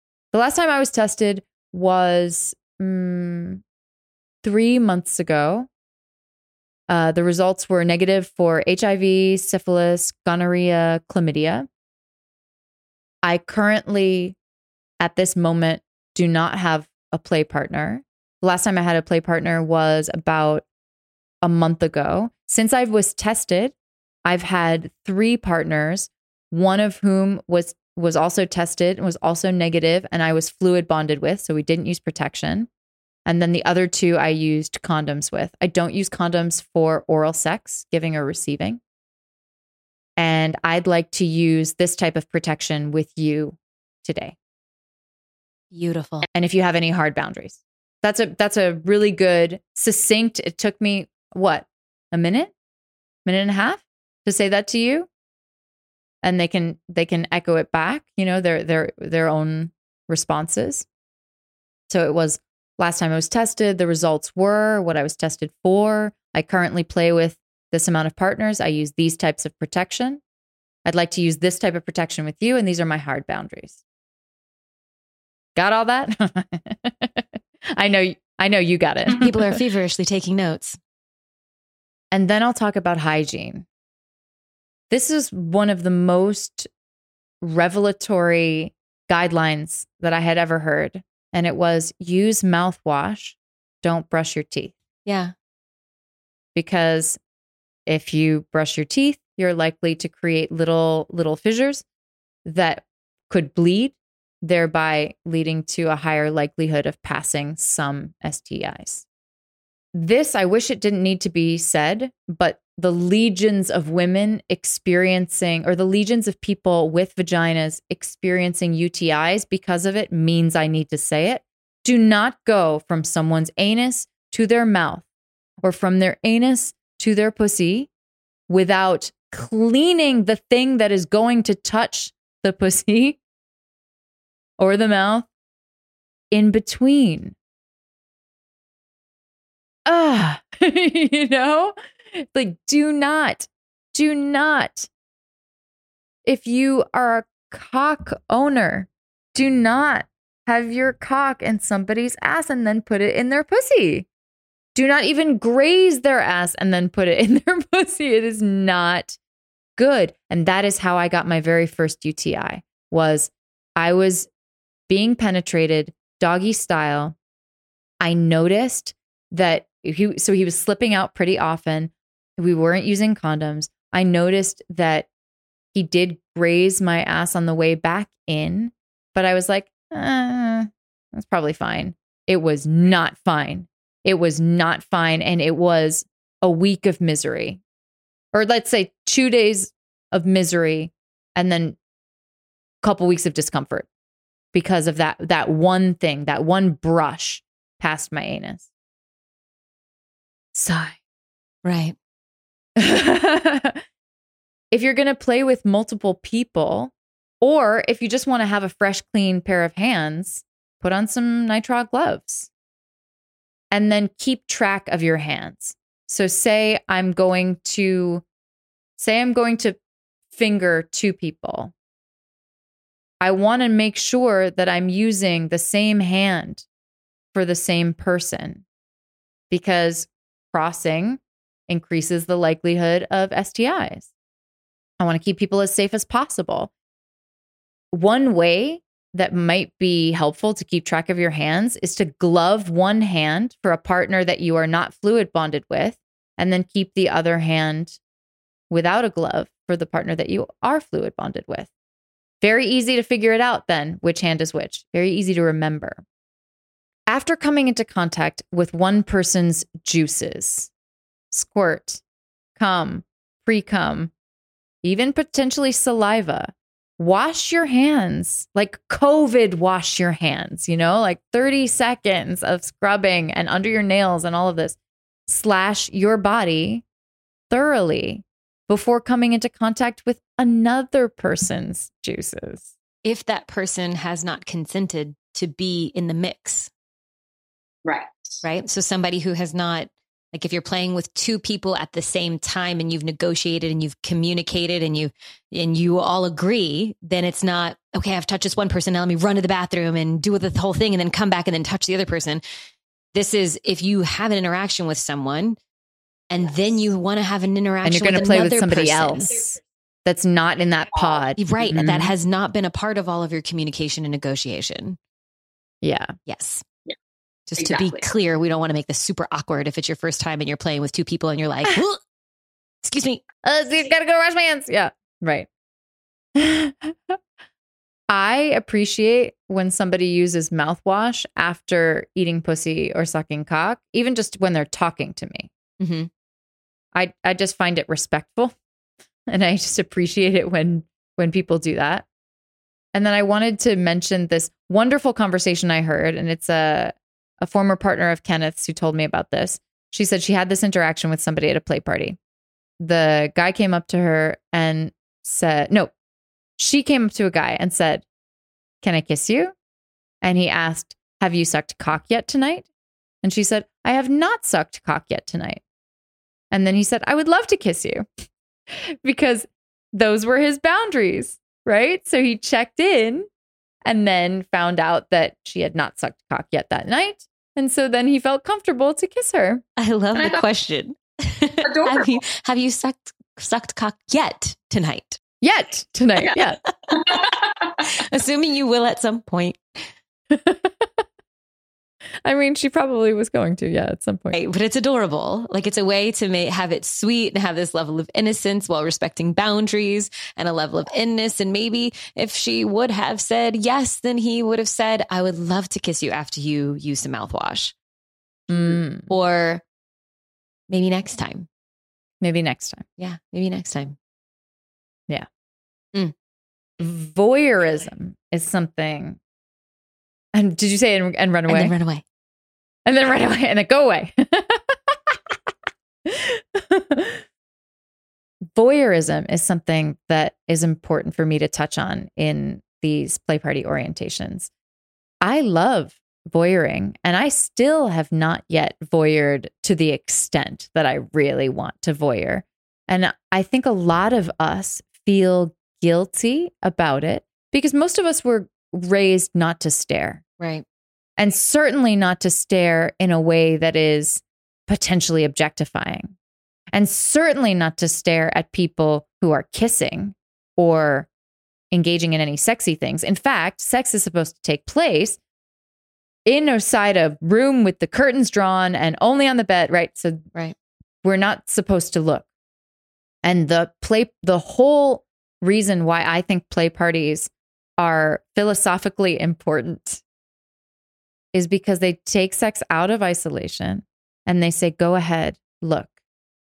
the last time I was tested was mm, three months ago uh, the results were negative for HIV, syphilis, gonorrhea, chlamydia. I currently, at this moment, do not have a play partner. Last time I had a play partner was about a month ago. Since I was tested, I've had three partners, one of whom was was also tested and was also negative, and I was fluid bonded with, so we didn't use protection. And then the other two I used condoms with. I don't use condoms for oral sex, giving or receiving. And I'd like to use this type of protection with you today. Beautiful. And if you have any hard boundaries. That's a that's a really good succinct. It took me what? A minute? Minute and a half to say that to you? And they can they can echo it back, you know, their their their own responses. So it was Last time I was tested, the results were what I was tested for. I currently play with this amount of partners. I use these types of protection. I'd like to use this type of protection with you, and these are my hard boundaries. Got all that? I know I know you got it. People are feverishly taking notes. And then I'll talk about hygiene. This is one of the most revelatory guidelines that I had ever heard and it was use mouthwash, don't brush your teeth. Yeah. Because if you brush your teeth, you're likely to create little little fissures that could bleed thereby leading to a higher likelihood of passing some STIs. This, I wish it didn't need to be said, but the legions of women experiencing, or the legions of people with vaginas experiencing UTIs because of it means I need to say it. Do not go from someone's anus to their mouth or from their anus to their pussy without cleaning the thing that is going to touch the pussy or the mouth in between. Ah, you know, like do not, do not. If you are a cock owner, do not have your cock in somebody's ass and then put it in their pussy. Do not even graze their ass and then put it in their pussy. It is not good. And that is how I got my very first UTI was I was being penetrated doggy style. I noticed that he so he was slipping out pretty often. We weren't using condoms. I noticed that he did graze my ass on the way back in, but I was like, uh, that's probably fine. It was not fine. It was not fine. And it was a week of misery, or let's say two days of misery, and then a couple weeks of discomfort because of that that one thing, that one brush past my anus. Sigh. Right. if you're going to play with multiple people, or if you just want to have a fresh, clean pair of hands, put on some nitrile gloves and then keep track of your hands. So, say I'm going to, say I'm going to finger two people. I want to make sure that I'm using the same hand for the same person because crossing increases the likelihood of STIs. I want to keep people as safe as possible. One way that might be helpful to keep track of your hands is to glove one hand for a partner that you are not fluid bonded with, and then keep the other hand without a glove for the partner that you are fluid bonded with. Very easy to figure it out then, which hand is which. Very easy to remember. After coming into contact with one person's juices, squirt, cum, pre cum, even potentially saliva, wash your hands like COVID wash your hands, you know, like 30 seconds of scrubbing and under your nails and all of this. Slash your body thoroughly before coming into contact with another person's juices. If that person has not consented to be in the mix. Right. Right. So somebody who has not, like if you're playing with two people at the same time and you've negotiated and you've communicated and you, and you all agree, then it's not, okay, I've touched this one person. Now let me run to the bathroom and do the whole thing and then come back and then touch the other person. This is if you have an interaction with someone and yes. then you want to have an interaction and you're going to play with person. somebody else that's not in that pod right mm-hmm. that has not been a part of all of your communication and negotiation yeah yes yeah. just exactly. to be clear we don't want to make this super awkward if it's your first time and you're playing with two people and you're like excuse me uh, gotta go wash my hands yeah right I appreciate when somebody uses mouthwash after eating pussy or sucking cock, even just when they're talking to me. Mm-hmm. I I just find it respectful, and I just appreciate it when when people do that. And then I wanted to mention this wonderful conversation I heard, and it's a a former partner of Kenneth's who told me about this. She said she had this interaction with somebody at a play party. The guy came up to her and said, "No, she came up to a guy and said, "Can I kiss you?" And he asked, "Have you sucked cock yet tonight?" And she said, "I have not sucked cock yet tonight." And then he said, I would love to kiss you because those were his boundaries, right? So he checked in and then found out that she had not sucked cock yet that night. And so then he felt comfortable to kiss her. I love the question. have you have you sucked sucked cock yet tonight? Yet tonight, yeah. Assuming you will at some point. I mean, she probably was going to, yeah, at some point. Right, but it's adorable. Like it's a way to make, have it sweet and have this level of innocence while respecting boundaries and a level of inness. And maybe if she would have said yes, then he would have said, "I would love to kiss you after you use some mouthwash," Mm, or maybe next time. maybe next time. Yeah, maybe next time. Yeah. Voyeurism is something. And did you say and, and run away? And run away. And then right away and then go away. Voyeurism is something that is important for me to touch on in these play party orientations. I love voyeuring, and I still have not yet voyeured to the extent that I really want to voyeur. And I think a lot of us feel guilty about it because most of us were raised not to stare Right. And certainly not to stare in a way that is potentially objectifying, and certainly not to stare at people who are kissing or engaging in any sexy things. In fact, sex is supposed to take place in a of room with the curtains drawn and only on the bed, right? So Right. we're not supposed to look. And the play, the whole reason why I think play parties are philosophically important is because they take sex out of isolation and they say, go ahead, look.